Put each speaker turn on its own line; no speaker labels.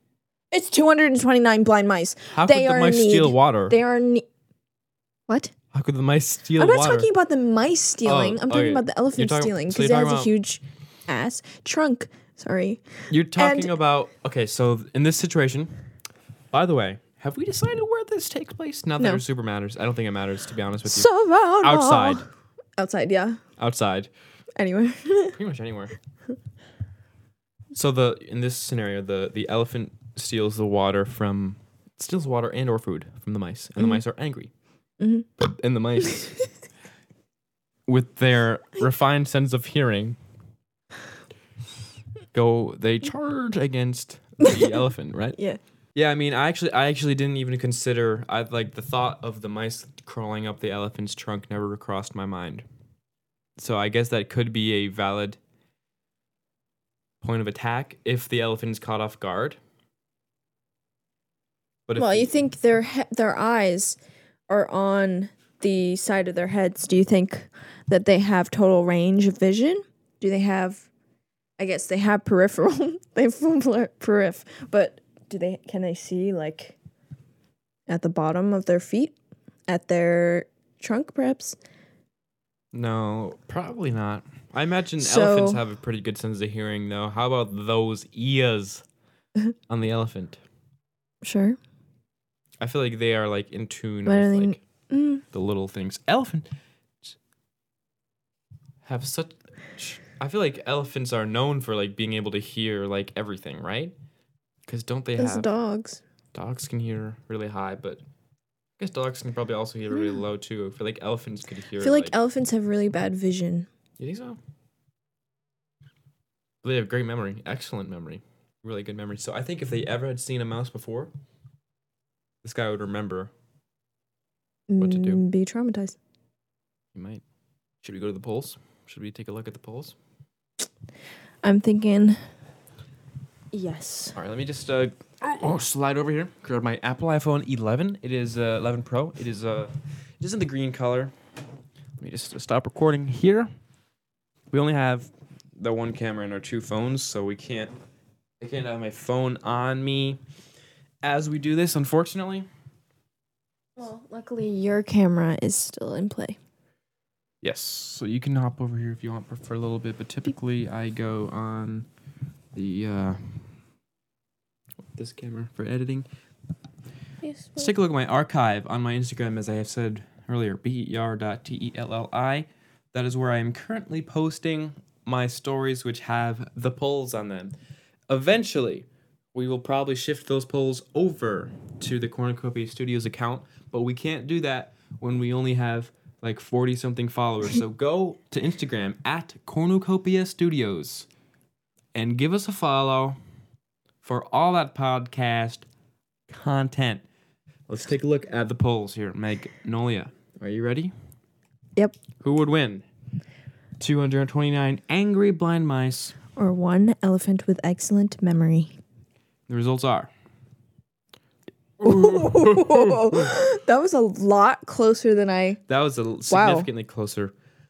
It's 229 blind mice.
How
they
could
are
the mice
in need.
steal water?
They are ne- What?
How could the mice steal
I'm not
water?
talking about the mice stealing.
Oh,
I'm talking
okay.
about the elephant
You're talking-
stealing
so
because
you're
it has
talking
a
about-
huge ass trunk. Sorry.
You're talking about okay. So in this situation, by the way, have we decided where this takes place? Not that
No.
it super matters. I don't think it matters to be honest with you.
Savannah.
Outside,
Outside, yeah.
outside,
Anyway.
pretty much anywhere. So the in this scenario, the the elephant steals the water from steals water and or food from the mice, and the mice are angry. Mm-hmm. And the mice, with their refined sense of hearing, go they charge against the elephant, right?
yeah.
Yeah, I mean, I actually, I actually didn't even consider. I like the thought of the mice crawling up the elephant's trunk never crossed my mind. So I guess that could be a valid point of attack if the elephant is caught off guard. But if
Well,
the-
you think their he- their eyes are on the side of their heads. Do you think that they have total range of vision? Do they have I guess they have peripheral. they have full per- periph, but do they can they see like at the bottom of their feet, at their trunk perhaps?
no, probably not. I imagine
So-
elephants have a pretty good sense of hearing, though. How about those ears on the elephant?
Sure.
I feel like they are like in tune
Why
with
don't they-
like
Mm.
the little things. Elephants have such. I feel like elephants are known for like being able to hear like everything, right? Because don't they
Those
have
dogs.
dogs can hear really high, but I guess dogs can probably also hear really low too. I feel like elephants could hear.
I feel like, elephants have really bad vision.
you think so? They have great memory, excellent memory, really good memory. So I think if they ever had seen a mouse before, this guy would remember. What to do?
Mm, Be traumatized.
He might. Should we go to the polls? Should we take a look at the polls?
I'm thinking yes.
All right, let me just uh, oh, slide over here. Grab my Apple iPhone 11. It is uh, 11 Pro. It is uh, it is in the green color. Let me just stop recording here. We only have the one camera in our two phones, so we can't. I can't have my phone on me as we do this, unfortunately.
Well, luckily your camera is still in play.
Yes. So you can hop over here if you want for- for a little bit, but typically I go on the uh, this camera for editing.
Yes.
Let's take a look at my archive on my Instagram, as I have said earlier, E belli. That is where I am currently posting my stories, which have the polls on them. Eventually, we will probably shift those polls over to the Cornucopia Studios account, but we can't do that when we only have like 40 something followers. so go to Instagram at Cornucopia Studios and give us a follow for all that podcast content. Let's take a look at the polls here, Magnolia. Are you ready?
Yep.
Who would win? 229 angry blind mice.
Or one elephant with excellent memory.
The results are
that was a lot closer than I.
that was a l- significantly closer.